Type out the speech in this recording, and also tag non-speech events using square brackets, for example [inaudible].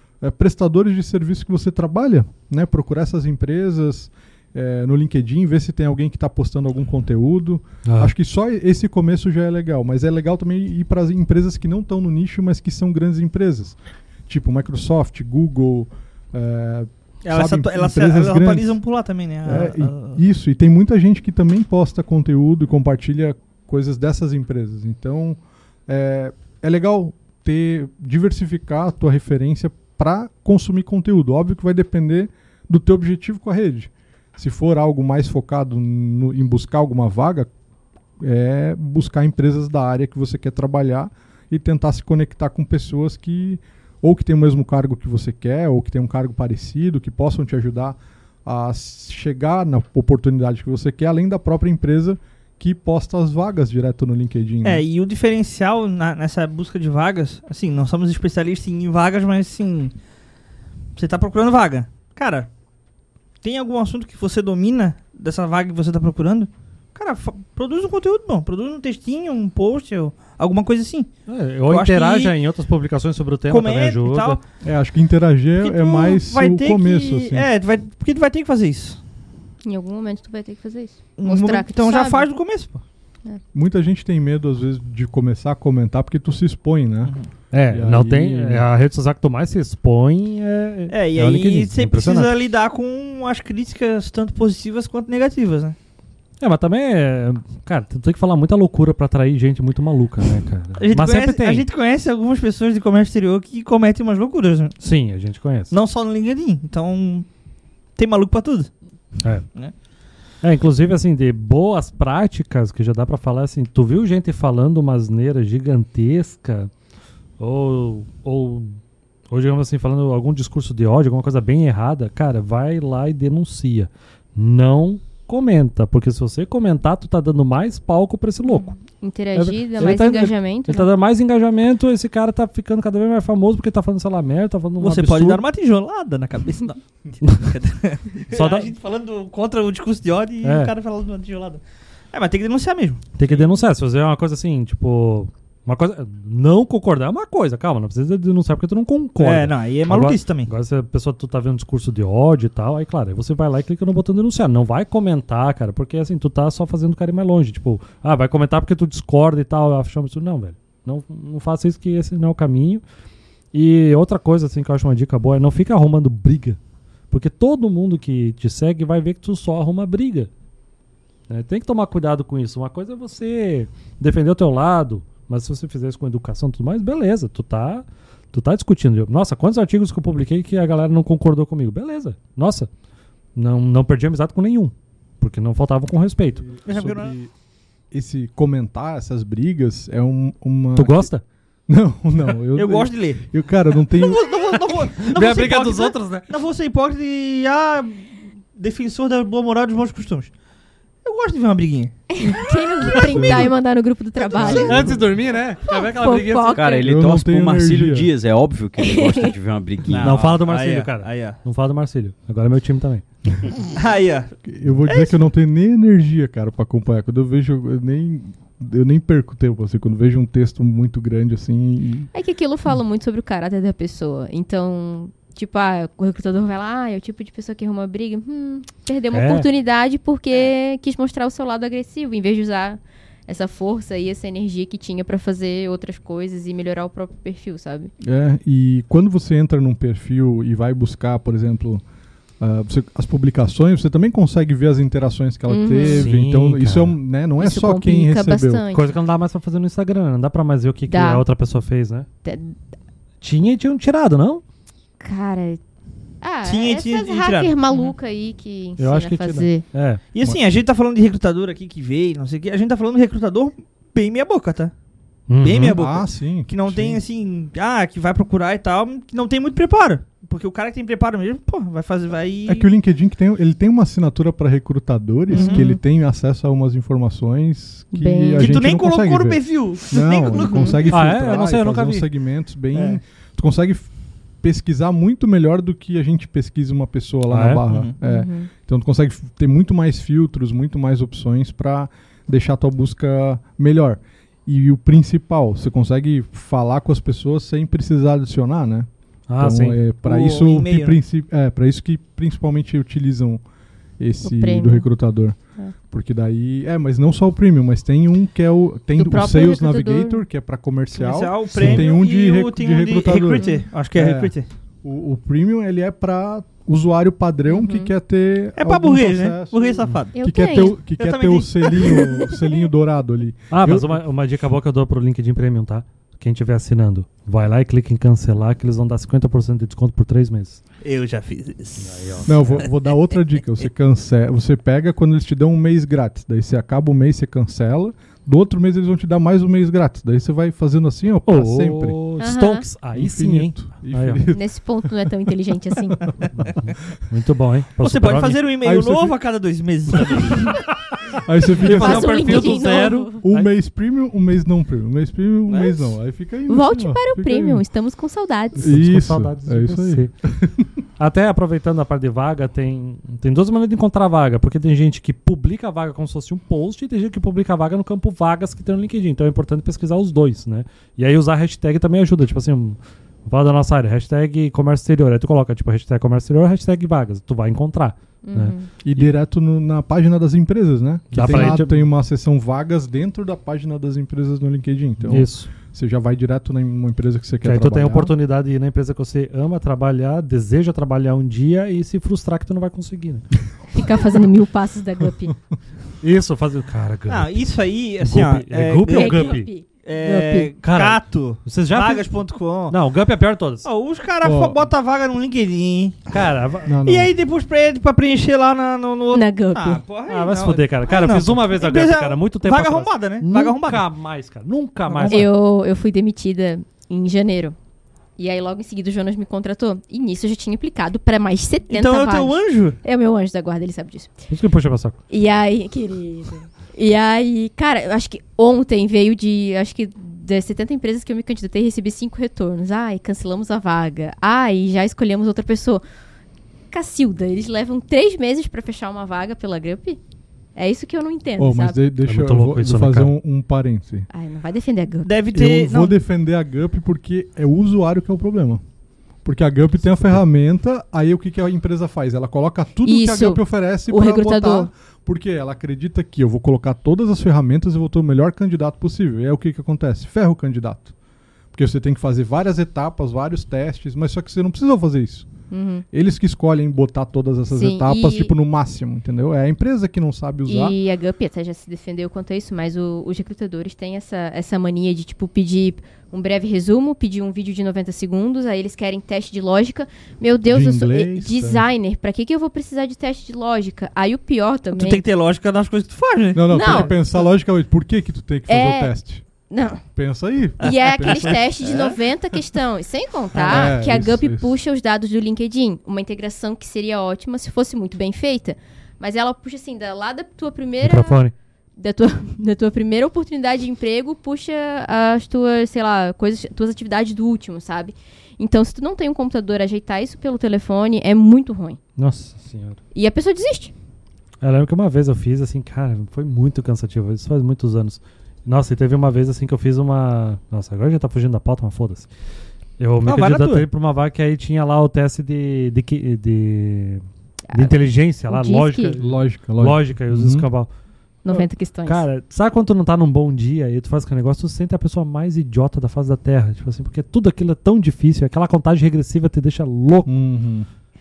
eh, prestadores de serviço que você trabalha, né? Procurar essas empresas eh, no LinkedIn, ver se tem alguém que está postando algum conteúdo. Ah. Acho que só esse começo já é legal, mas é legal também ir para as empresas que não estão no nicho, mas que são grandes empresas, tipo Microsoft, Google. eh, Elas, sabe, atu- elas, se- empresas elas grandes. atualizam por lá também, né? é, A- e- a- isso, e tem muita gente que também posta conteúdo e compartilha coisas dessas empresas. Então, é, é legal ter diversificar a tua referência para consumir conteúdo. Óbvio que vai depender do teu objetivo com a rede. Se for algo mais focado no- em buscar alguma vaga, é buscar empresas da área que você quer trabalhar e tentar se conectar com pessoas que ou que têm o mesmo cargo que você quer, ou que têm um cargo parecido, que possam te ajudar a s- chegar na oportunidade que você quer, além da própria empresa que posta as vagas direto no LinkedIn. né? É, e o diferencial na- nessa busca de vagas, assim, não somos especialistas em vagas, mas assim, você tá procurando vaga. Cara, tem algum assunto que você domina dessa vaga que você tá procurando? Cara, fa- produz um conteúdo bom, produz um textinho, um post, ou alguma coisa assim. É, ou Eu acho interaja que- em outras publicações sobre o tema, também Comenta e ajuda. tal. É, acho que interagir porque é tu mais vai o ter começo, que, assim. É, tu vai, porque tu vai ter que fazer isso. Em algum momento tu vai ter que fazer isso. No Mostrar momento- que tu então já sabe. faz do começo, pô. Muita gente tem medo, às vezes, de começar a comentar porque tu se expõe, né? É, E não aí- tem. é, A rede social que tu mais se expõe é. É, e o aí LinkedIn, você impressionante. precisa lidar com as críticas tanto positivas quanto negativas, né? É, mas também é. Cara, tu tem que falar muita loucura pra atrair gente muito maluca, né, cara? A gente, mas conhece, sempre tem. a gente conhece algumas pessoas de comércio exterior que cometem umas loucuras, né? Sim, a gente conhece. Não só no LinkedIn. Então, tem maluco pra tudo. É, inclusive, assim, de boas práticas, que já dá pra falar assim, tu viu gente falando uma asneira gigantesca, ou, ou, ou digamos assim, falando algum discurso de ódio, alguma coisa bem errada, cara, vai lá e denuncia. Não comenta, porque se você comentar, tu tá dando mais palco pra esse louco. Hum, Interagir, dá Ele mais tá- engajamento. Ele tá né? dando mais engajamento, esse cara tá ficando cada vez mais famoso porque tá falando, sei lá, merda, tá falando um Você pode dar uma tijolada na cabeça. Não. [laughs] Só dá- A gente falando contra o discurso de ódio e É. o cara falando uma tijolada. É, mas tem que denunciar mesmo. Tem que denunciar. Se fazer uma coisa assim, tipo. Uma coisa. Não concordar é uma coisa, calma. Não precisa denunciar porque tu não concorda. É, não, aí é maluquice também. Agora, se a pessoa tu tá vendo um discurso de ódio e tal, aí claro, aí você vai lá e clica no botão denunciar. Não vai comentar, cara, porque assim, tu tá só fazendo o cara ir mais longe. Tipo, ah, vai comentar porque tu discorda e tal. Eu chamo isso. Não, velho. Não, não faça isso que esse não é o caminho. E outra coisa, assim, que eu acho uma dica boa é não fica arrumando briga. Porque todo mundo que te segue vai ver que tu só arruma briga. né? Tem que tomar cuidado com isso. Uma coisa é você defender o teu lado, mas se você fizer isso com educação e tudo mais, beleza, tu tá, tu tá discutindo. Eu- Nossa, quantos artigos que eu publiquei que a galera não concordou comigo? Beleza, nossa, não, não perdi amizade com nenhum, porque não faltavam com respeito. Mas é porque Sobre esse comentar, essas brigas, é um, uma... Tu gosta? [laughs] Não, não. Eu, Eu gosto de [laughs] ler. Eu, cara, eu não tenho... Não, vou- não vou- não vou ser hipócrita. né? Não vou ser hipócrita e ah, defensor da boa moral e dos bons costumes. Eu gosto de ver uma briguinha. Quem não quer printar e mandar no grupo do trabalho? Antes de dormir, né? Fofoca. Cara, ele Eu não torce pro tenho Marcílio energia. Dias, é óbvio que ele gosta de ver uma briguinha. Não, fala do Marcílio, aí, ó, cara. Aí, ó. Não fala do Marcílio. Agora é meu time também. Aí, ó. Eu vou dizer que eu não tenho nem energia, cara, pra acompanhar. Quando eu vejo, eu nem, eu nem perco tempo, assim. Quando eu vejo um texto muito grande, assim... É que aquilo fala muito sobre o caráter da pessoa. Então, tipo, ah, o recrutador vai lá, ah, é o tipo de pessoa que arruma briga. Hum, perdeu uma É. oportunidade porque quis mostrar o seu lado agressivo, em vez de usar essa força e essa energia que tinha pra fazer outras coisas e melhorar o próprio perfil, sabe? É, e quando você entra num perfil e vai buscar, por exemplo, ah, você- as publicações, você também consegue ver as interações que ela Uhum. teve. Sim, então, isso é cara. um, né, não é Isso só quem complica recebeu. Bastante. Coisa que não dá mais pra fazer no Instagram, né? não dá pra mais ver o que, que Dá. a outra pessoa fez, né? Tá- Tinha e tinham tirado, não? Cara. Uhum. Ah, Tinha- essas tinha- tinha hacker tirado. maluca aí que ensina acho que a tinha- fazer. É. E assim, a gente tá falando de recrutador aqui que veio, não sei o que. A gente tá falando de recrutador bem meia boca, tá? Bem Uhum. minha boca. Ah, sim. Que não sim. tem assim, ah, que vai procurar e tal, que não tem muito preparo. Porque o cara que tem preparo mesmo, pô, vai fazer, vai. É que o LinkedIn que tem, ele tem uma assinatura para recrutadores Uhum. que ele tem acesso a umas informações que Bem- a Que gente tu nem não colocou consegue ver. no perfil. Tu nem Não, ele colocou. consegue Ah, é? filtrar Eu não sei, e eu nunca fazer uns vi. segmentos bem... É. Tu consegue f- pesquisar muito melhor do que a gente pesquisa uma pessoa lá Ah, na é? barra. Uhum. É. Uhum. Então tu consegue f- ter muito mais filtros, muito mais opções para deixar a tua busca melhor. E o principal, você consegue falar com as pessoas sem precisar adicionar, né? Ah, então, sim. É, para O isso e-mail, que né? princi- é, para isso que principalmente utilizam esse O premium. do recrutador. É. Porque daí, é, mas não só o premium, mas tem um que é o tem Do o próprio Sales recrutador. Navigator, que é para comercial. Comercial, o Sim. prêmio Tem um de e o, recu- tem de um de recrutador. recruiter. Acho que é, É. recruiter. O, o premium ele é para usuário padrão que Uhum. quer ter É pra algum burguês, né? processo- Burguês safado. Eu que tenho. quer ter o, que quer também ter o tenho. selinho, o [laughs] selinho dourado ali. Ah, mas Eu- uma, uma dica boa que eu dou pro LinkedIn Premium, tá? Quem estiver assinando, vai lá e clica em cancelar que eles vão dar 50% de desconto por três meses. Eu já fiz isso. Não, eu vou, vou dar outra dica. Você cancela, você pega quando eles te dão um mês grátis. Daí você acaba o mês, você cancela. Do outro mês eles vão te dar mais um mês grátis. Daí você vai fazendo assim, ó, pra sempre. Ô, Stonks, aí Infinito, sim, hein? Aí, ó. [laughs] infinito. Nesse ponto não é tão inteligente assim. Muito bom, hein? Pra Você superar pode o fazer um Aí e-mail você novo fica- a cada dois meses. Aí você fica assim, Fazer um Faça o perfil do LinkedIn zero. novo. um Aí- mês premium, um mês não premium. Um mês premium, um é Mas- mês não. Aí fica indo. Volte assim, ó, para o fica premium, indo. estamos com saudades. Estamos com Isso, saudades de é isso aí. você. [laughs] Até aproveitando a parte de vaga, tem, tem duas maneiras de encontrar vaga. Porque tem gente que publica a vaga como se fosse um post e tem gente que publica a vaga no campo vagas que tem no LinkedIn. Então é importante pesquisar os dois, né? E aí usar a hashtag também ajuda. Tipo assim, um- fala da nossa área, hashtag comércio exterior. Aí tu coloca, tipo, hashtag comércio exterior, hashtag vagas. Tu vai encontrar. Uhum. Né? E direto no- na página das empresas, né? Que Dá tem, pra lá- gente- tem uma seção vagas dentro da página das empresas no LinkedIn. Então, Isso. você já vai direto na- numa empresa que você Que quer aí tu tem a trabalhar. oportunidade de ir na empresa que você ama trabalhar, deseja trabalhar um dia e se frustrar que tu não vai conseguir, né? Ficar fazendo mil passos da Guppy. Isso, fazer. Cara, Não, cara. isso aí, assim, Guppy. ó. É Guppy ou é- Guppy? É, Guppy. Cara, Cato, Vocês já. vagas.com. Não, o Gump é pior de todas. Ó, os caras Ó. fo- botam a vaga no LinkedIn. Cara, va- Não, não. E aí depois pra ele pra preencher lá na- no, no Na Guppy. Ah, porra. aí Ah, vai se não. fuder, cara. Cara, Ah, eu não. fiz uma vez a Empresa- Gump, cara, muito tempo Vaga atrás. arrombada, né? Vaga arrombada. Nunca mais, cara. Nunca mais. Eu, eu fui demitida em janeiro. E aí, logo em seguida, o Jonas me contratou. E nisso eu já tinha aplicado pra mais 70 Então é o vagas. teu anjo? É o meu anjo da guarda, ele sabe disso. Por isso que puxa meu saco. E aí, querido. E aí, cara, eu acho que ontem veio de. Acho que das 70 empresas que eu me candidatei, recebi cinco retornos. Ai, cancelamos a vaga. Ai, já escolhemos outra pessoa. Cacilda, eles levam três meses pra fechar uma vaga pela Gup? É isso que eu não entendo, Oh, mas sabe? de- deixa eu, muito louco vou, isso, vou né, fazer cara? um, um parêntese. Ai, não vai defender a Gup. Deve ter. Eu vou não. defender a GUP porque é o usuário que é o problema. Porque a GUP tem a ferramenta, aí o que, que a empresa faz? Ela coloca tudo que Isso. a GUP oferece O pra recrutador. botar, porque ela acredita que eu vou colocar todas as ferramentas e vou ter o melhor candidato possível. E aí o que, que acontece? Ferra o candidato. Porque você tem que fazer várias etapas, vários testes, mas só que você não precisa fazer isso. Uhum. Eles que escolhem botar todas essas Sim, etapas, e- tipo, no máximo, entendeu? É a empresa que não sabe usar. E a Gup até já se defendeu quanto a isso, mas o- os recrutadores têm essa, essa mania de, tipo, pedir um breve resumo, pedir um vídeo de 90 segundos, aí eles querem teste de lógica. Meu Deus, De eu sou e- inglês, tá? designer, pra que, que eu vou precisar de teste de lógica? Aí o pior Tu também... tem que ter lógica nas coisas que tu faz, né? Não, não, tem Não. que pensar logicamente. Por que, que tu tem que fazer É. o teste? Não, Pensa aí. e é [laughs] aqueles testes de 90 questões, sem contar É, que a isso, Gup isso. puxa os dados do LinkedIn, uma integração que seria ótima se fosse muito bem feita. Mas ela puxa assim, da, lá da tua primeira Microfone. da tua, [laughs] da tua primeira oportunidade de emprego, puxa as tuas, sei lá, coisas, tuas atividades do último, sabe? Então, se tu não tem um computador, ajeitar isso pelo telefone é muito ruim. Nossa senhora. E a pessoa desiste. Eu lembro que uma vez eu fiz, assim, cara, foi muito cansativo. Isso faz muitos anos. Nossa, e teve uma vez, assim, que eu fiz uma. Nossa, agora já tá fugindo da pauta, mas foda-se. Eu me Não, vai na candidatei tua. pra uma vaga que aí tinha lá o teste de. de, que- de, Ah, de inteligência lá, diz lógica. que- Lógica, lógica. Lógica e os Uhum. escambau. 90 questões. Cara, sabe quando tu não tá num bom dia e tu faz aquele negócio, tu sente a pessoa mais idiota da face da Terra. Tipo assim, porque tudo aquilo é tão difícil, aquela contagem regressiva te deixa louco. Uhum.